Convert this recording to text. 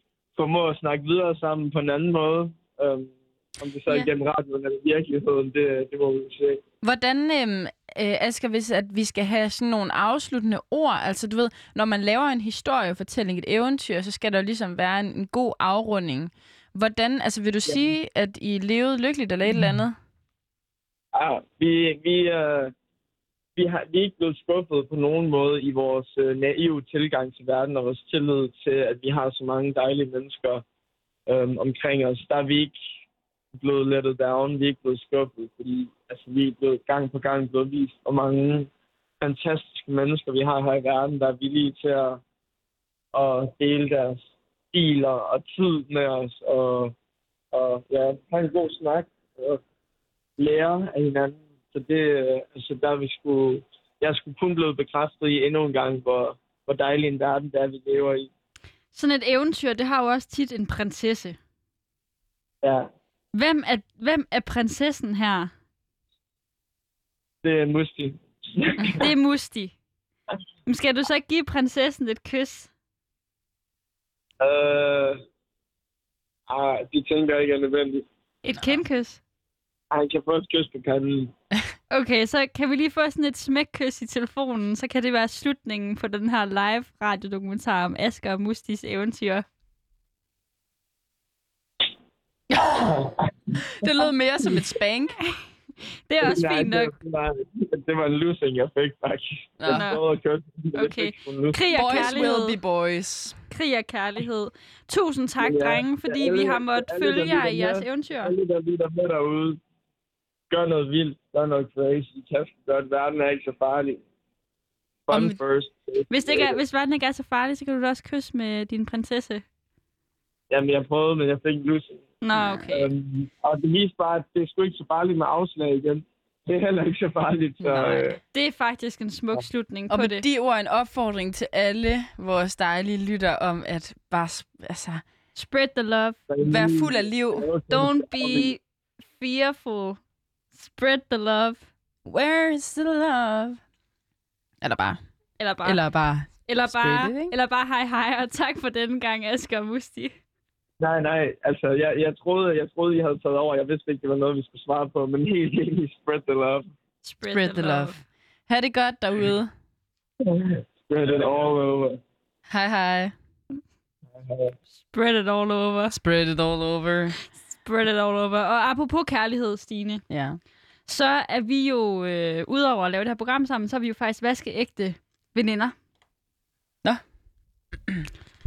formå at snakke videre sammen på en anden måde. Um, om det så er Ja. igennem radioen eller virkeligheden, det, det må vi se. Hvordan, øhm, øh, Asger, hvis at vi skal have sådan nogle afsluttende ord, altså du ved, når man laver en historiefortælling, et eventyr, så skal der jo ligesom være en, en god afrunding. Hvordan, altså vil du sige, at I levede lykkeligt eller et eller andet? Ja, Ah, vi, vi, øh, vi, har, vi er ikke blevet skuffet på nogen måde i vores øh, naive tilgang til verden og vores tillid til, at vi har så mange dejlige mennesker øh, omkring os. Der er vi ikke blevet lettet down, vi er ikke blevet skuffet, fordi altså, vi er blevet gang på gang blevet vist, hvor mange fantastiske mennesker, vi har her i verden, der er villige til at, at dele deres stiler og tid med os, og, og ja, have en god snak og lære af hinanden. Så det, øh, altså der er vi skulle, jeg skulle kun blive bekræftet i endnu en gang, hvor, hvor dejlig en verden der vi lever i. Sådan et eventyr, det har jo også tit en prinsesse. Ja, Hvem er, hvem er prinsessen her? det er en musti. Det er Musti. Men skal du så ikke give prinsessen et kys? Øh, ah, det tænker jeg ikke er nødvendigt. Et kindkys? Ej, Han kan få et kys på kanden. Okay, så kan vi lige få sådan et smækkys i telefonen, så kan det være slutningen på den her live radiodokumentar om Asger og Mustis eventyr. Det lød mere som et spank. Det er også fint det nok. var- Det var, det var en losing, jeg fik faktisk. Nå. Jeg prøvede at kysse. men jeg Okay. fik sgu en losing. Krig og Boys will be kærlighed. boys. Krig og kærlighed. Tusind tak, Ja, drenge, fordi alle- vi har måttet alle, der følge jer i lytter med. jeres eventyr. Alle, der lytter med derude, gør noget vildt. Gør noget crazy. Kæft, gør det. verden er ikke så farlig. Fun Om- first. Hvis, det ikke er, hvis verden ikke er så farlig, så kan du da også kysse med din prinsesse. Jamen, jeg prøvede, men jeg fik en losing. Nå, okay. Øhm, og det viste bare, at det er sgu ikke så farligt med afslag igen. Det er heller ikke så farligt. Så, Nej. øh, Det er faktisk en smuk slutning Og på med det. de ord en opfordring til alle vores dejlige lytter om at bare sp- altså, Spread the love. så være fuld af liv. Don't be fearful. Spread the love. Where is the love? Eller bare. Eller bare, eller, Eller bare. eller bare, spread it, ikke? eller bare hej hej, og tak for denne gang, Asger og Musti. Nej, nej. Altså, jeg, jeg, troede, jeg troede, I havde taget over. Jeg vidste ikke, det var noget, vi skulle svare på. Men helt enig, spread the love. Spread, Spread the love. Mm. Ha' det godt derude. Spread it all over. Hej hej. Spread it all over. Spread it all over. Spread it all over. Og apropos kærlighed, Stine, Ja. så er vi jo, øh, udover at lave det her program sammen, så er vi jo faktisk vaskeægte veninder. Nå.